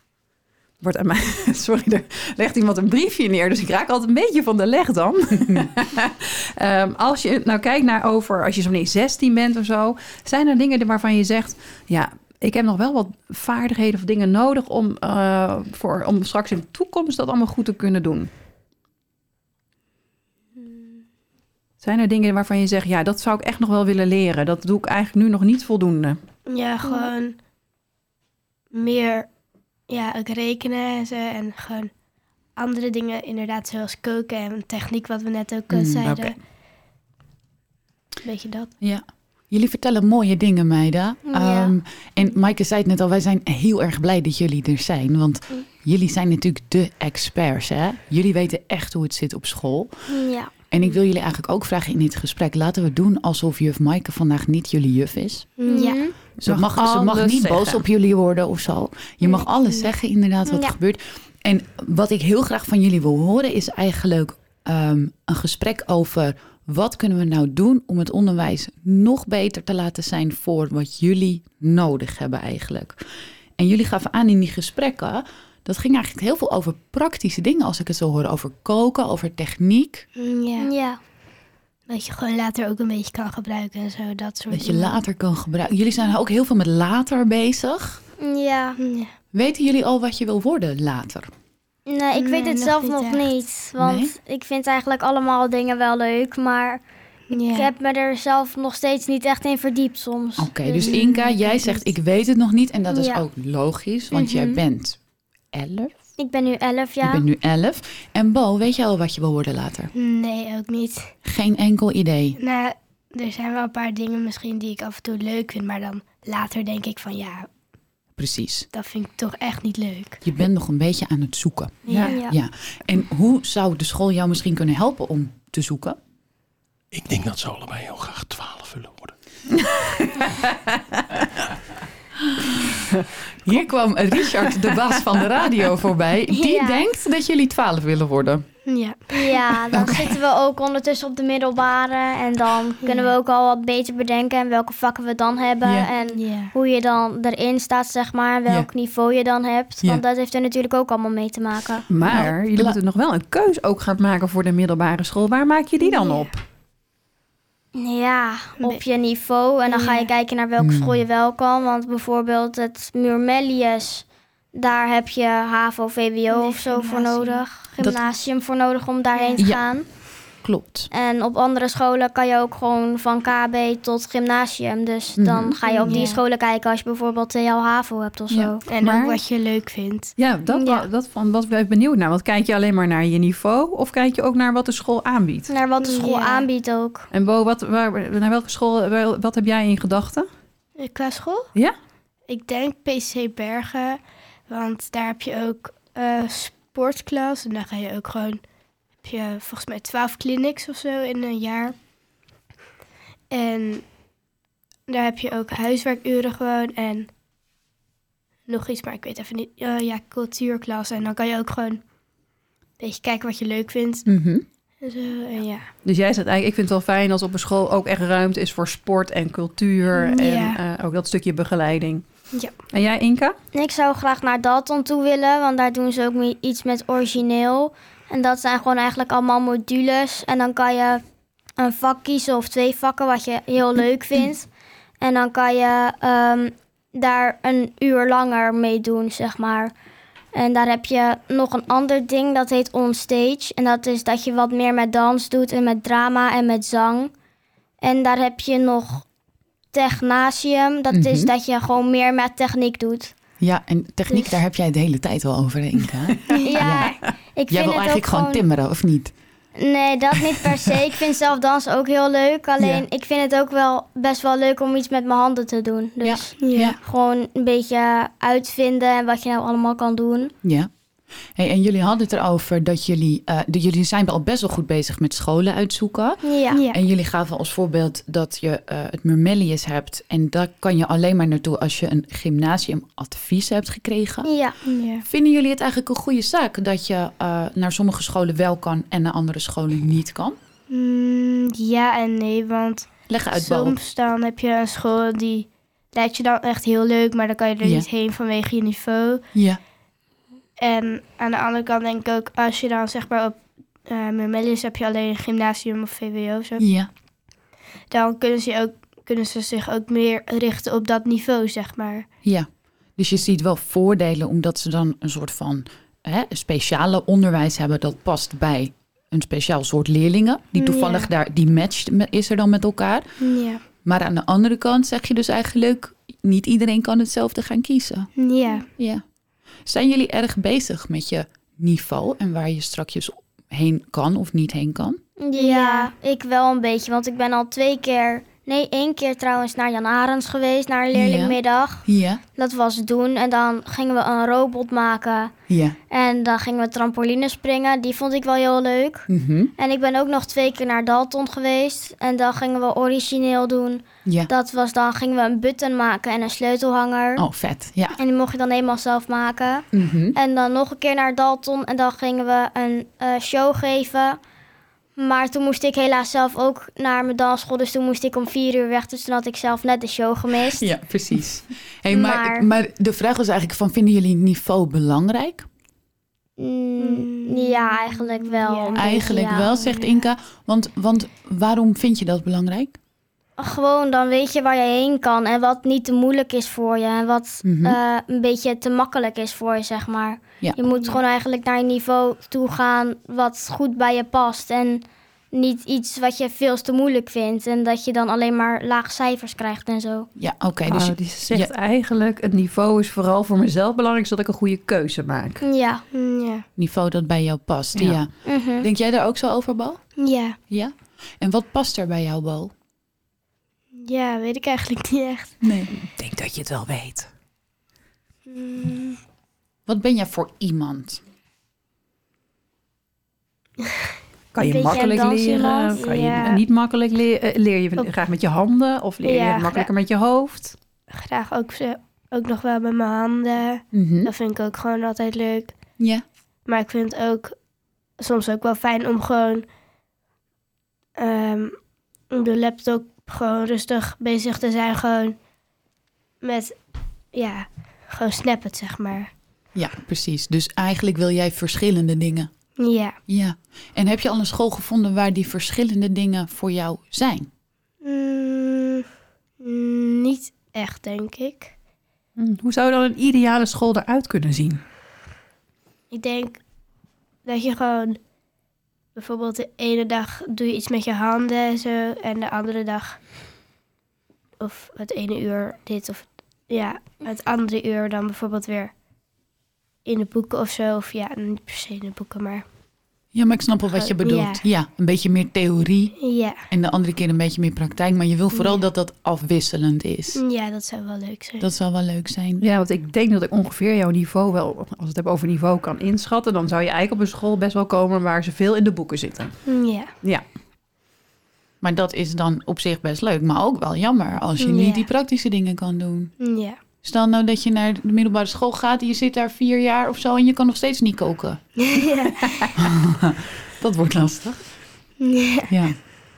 wordt aan mij, sorry, er legt iemand een briefje neer, dus ik raak altijd een beetje van de leg dan. Ehm, als je nou kijkt naar over, als je zometeen 16 bent of zo, zijn er dingen waarvan je zegt, ja, ik heb nog wel wat vaardigheden of dingen nodig om, eh, voor, om straks in de toekomst dat allemaal goed te kunnen doen. Zijn er dingen waarvan je zegt, ja, dat zou ik echt nog wel willen leren. Dat doe ik eigenlijk nu nog niet voldoende. Ja, gewoon meer ja, ook rekenen en zo. En gewoon andere dingen, inderdaad, zoals koken en techniek, wat we net ook eh, Mm, zeiden. oké. Beetje dat. Ja. Jullie vertellen mooie dingen, meiden. Ja. Ehm, en Maaike zei het net al, wij zijn heel erg blij dat jullie er zijn. Want jullie zijn natuurlijk de experts, hè? Jullie weten echt hoe het zit op school. Ja. En ik wil jullie eigenlijk ook vragen in dit gesprek... laten we doen alsof juf Maaike vandaag niet jullie juf is. Ja. Mhm. Ze Mag mag, ze mag niet boos op jullie worden of zo. Je mag alles zeggen, inderdaad, wat Ja. er gebeurt. En wat ik heel graag van jullie wil horen... is eigenlijk ehm, een gesprek over... wat kunnen we nou doen om het onderwijs nog beter te laten zijn... voor wat jullie nodig hebben eigenlijk. En jullie gaven aan in die gesprekken... dat ging eigenlijk heel veel over praktische dingen... als ik het zo hoor, over koken, over techniek... Ja. Ja. Dat je gewoon later ook een beetje kan gebruiken en zo, dat soort dat je dingen. later kan gebruiken. Jullie zijn ook heel veel met later bezig. Ja. Ja. Weten jullie al wat je wil worden later? Nee, ik weet het nog zelf niet nog echt. niet. Want Nee? ik vind eigenlijk allemaal dingen wel leuk. Maar Ja. ik heb me er zelf nog steeds niet echt in verdiept soms. Oké, dus Inka, jij zegt ik weet het nog niet. En dat is Ja. ook logisch, want jij Mhm. bent elf. Ik ben nu elf Je jaar. bent nu elf. En Bo, weet je al wat je wil worden later? Nee, ook niet. Geen enkel idee. Nou, er zijn wel een paar dingen misschien die ik af en toe leuk vind, maar dan later denk ik van ja, Precies. dat vind ik toch echt niet leuk. Je bent nog een beetje aan het zoeken. Ja. Ja. Ja. En hoe zou de school jou misschien kunnen helpen om te zoeken? Ik denk dat ze allebei heel graag 12 willen worden. Hier kwam Richard, de baas van de radio, voorbij. Die Ja. denkt dat jullie twaalf willen worden. Ja. Ja, dan zitten we ook ondertussen op de middelbare. En dan kunnen we ook al wat beter bedenken en welke vakken we dan hebben. Ja. En Ja. hoe je dan erin staat, zeg maar. Welk niveau je dan hebt. Ja. Want dat heeft er natuurlijk ook allemaal mee te maken. Maar Nou, jullie moeten nog wel een keus ook gaan maken voor de middelbare school. Waar maak je die dan Ja. op? Ja, op je niveau. En dan ga je kijken naar welke Hmm. school je wel kan. Want bijvoorbeeld het Muurmelius, daar heb je HAVO, VWO Nee, of zo voor nodig. Gymnasium voor nodig om daarheen te Ja. gaan. Klopt. En op andere scholen kan je ook gewoon van KB tot gymnasium. Dus Mhm. dan ga je op die Ja. scholen kijken als je bijvoorbeeld TL HAVO hebt of zo. Ja. En Maar- ook wat je leuk vindt. Ja, dat, Ja. dat van wat ben ik benieuwd naar. Want kijk je alleen maar naar je niveau of kijk je ook naar wat de school aanbiedt? Naar wat de school Ja. aanbiedt ook. En Bo, wat, waar, naar welke school, waar- wat heb jij in gedachten? Eh, Qua school? Ja? Ik denk PC Bergen, want daar heb je ook eh sportklas. En dan ga je ook gewoon, heb je volgens mij 12 clinics of zo in een jaar. En daar heb je ook huiswerkuren gewoon en nog iets, maar ik weet even niet. eh, ja, cultuurklas. En dan kan je ook gewoon een beetje kijken wat je leuk vindt. Mhm. En zo, en ja. Dus jij zegt eigenlijk, ik vind het wel fijn als op een school ook echt ruimte is voor sport en cultuur. En eh, ook dat stukje begeleiding. Ja. En jij, Inka? Ik zou graag naar Dalton toe willen, want daar doen ze ook iets met origineel. En dat zijn gewoon eigenlijk allemaal modules. En dan kan je een vak kiezen of twee vakken wat je heel leuk vindt. En dan kan je ehm, daar een uur langer mee doen, zeg maar. En daar heb je nog een ander ding, dat heet onstage. En dat is dat je wat meer met dans doet en met drama en met zang. En daar heb je nog technatium. Dat is Mhm. dat je gewoon meer met techniek doet. Ja, en techniek, Dus- daar heb jij het de hele tijd wel over, Inka. Ja, ik Jij wil eigenlijk gewoon timmeren, of niet? Nee, dat niet per se. Ik vind zelf dansen ook heel leuk. Alleen Ja. ik vind het ook wel best wel leuk om iets met mijn handen te doen. Dus Ja. gewoon een beetje uitvinden en wat je nou allemaal kan doen. Ja. Hey, en jullie hadden het erover dat jullie, eh, de, jullie zijn al best wel goed bezig met scholen uitzoeken. Ja. Ja. En jullie gaven als voorbeeld dat je eh, het Mermellius hebt. En daar kan je alleen maar naartoe als je een gymnasiumadvies hebt gekregen. Ja. Ja. Vinden jullie het eigenlijk een goede zaak dat je eh, naar sommige scholen wel kan en naar andere scholen niet kan? Mm, ja en nee, want Leg uit, soms dan heb je een school die lijkt je dan echt heel leuk, maar dan kan je er Ja. niet heen vanwege je niveau. Ja, En aan de andere kant denk ik ook, als je dan zeg maar op uh, heb je alleen een gymnasium of VWO, zo, ja, dan kunnen ze, ook, kunnen ze zich ook meer richten op dat niveau, zeg maar. ja. Dus je ziet wel voordelen omdat ze dan een soort van hè, speciale onderwijs hebben dat past bij een speciaal soort leerlingen. Die Ja. toevallig daar, die matcht me- is er dan met elkaar. Ja. Maar aan de andere kant zeg je dus eigenlijk, niet iedereen kan hetzelfde gaan kiezen. Ja. Ja. Zijn jullie erg bezig met je niveau en waar je strakjes heen kan of niet heen kan? Ja, ik wel een beetje. Want ik ben al twee keer, nee één keer trouwens naar Jan Arends geweest. Naar een leerlingmiddag. Ja, Dat was doen. En dan gingen we een robot maken. ja. En dan gingen we trampoline springen. Die vond ik wel heel leuk. Mhm. En ik ben ook nog twee keer naar Dalton geweest. En dan gingen we origineel doen. Ja. Dat was dan gingen we een button maken en een sleutelhanger. Oh, vet. Ja. En die mocht je dan helemaal zelf maken. Mhm. En dan nog een keer naar Dalton. En dan gingen we een eh, show geven. Maar toen moest ik helaas zelf ook naar mijn dansschool. Dus toen moest ik om vier uur weg. Dus toen had ik zelf net de show gemist. Ja, precies. Hey, maar, Maar- maar de vraag was eigenlijk van, vinden jullie niveau belangrijk? Mm, ja, eigenlijk wel. Ja. Eigenlijk ja. wel, zegt Inka. Want, want waarom vind je dat belangrijk? Gewoon, dan weet je waar je heen kan. En wat niet te moeilijk is voor je. En wat Mhm. eh, een beetje te makkelijk is voor je, zeg maar. Ja. Je moet gewoon eigenlijk naar een niveau toe gaan wat goed bij je past. En niet iets wat je veel te moeilijk vindt. En dat je dan alleen maar laag cijfers krijgt en zo. Ja, oké. dus dus je- die zegt ja. eigenlijk, het niveau is vooral voor mezelf belangrijk, zodat ik een goede keuze maak. Ja. Ja. niveau dat bij jou past. Ja. Ja. Mhm. Denk jij daar ook zo over, Bo? Ja. Ja. En wat past er bij jou, Bo? Ja, weet ik eigenlijk niet echt. Nee. Ik denk dat je het wel weet. Mm, Wat ben jij voor iemand? Kan je makkelijk leren? Kan ja. je niet makkelijk leren? Leer je graag met je handen? Of leer je Ja, makkelijker met je hoofd? graag ook, ook nog wel met mijn handen. Mhm. Dat vind ik ook gewoon altijd leuk. Ja. Maar ik vind het ook soms ook wel fijn om gewoon op de laptop gewoon rustig bezig te zijn. Gewoon met, ja, gewoon snappen, zeg maar. ja, precies. Dus eigenlijk wil jij verschillende dingen. Ja. Ja. En heb je al een school gevonden waar die verschillende dingen voor jou zijn? Mm, mm, niet echt, denk ik. Hm, Hoe zou dan een ideale school eruit kunnen zien? Ik denk dat je gewoon bijvoorbeeld de ene dag doe je iets met je handen en zo. En de andere dag, of het ene uur dit of ja, het andere uur dan bijvoorbeeld weer in de boeken of zo. Of ja, niet per se in de boeken, maar Ja, maar ik snap wel wat je bedoelt. Ja. Ja, een beetje meer theorie ja. en de andere keer een beetje meer praktijk. Maar je wil vooral Ja. dat dat afwisselend is. Ja, dat zou wel leuk zijn. Dat zou wel leuk zijn. Ja, want ik denk dat ik ongeveer jouw niveau wel, als we het hebben over niveau, kan inschatten. Dan zou je eigenlijk op een school best wel komen waar ze veel in de boeken zitten. Ja. Ja, Maar dat is dan op zich best leuk. Maar ook wel jammer als je niet die praktische dingen kan doen. Ja. Stel nou dat je naar de middelbare school gaat en je zit daar vier jaar of zo en je kan nog steeds niet koken. ja. Dat wordt lastig. ja. Ja.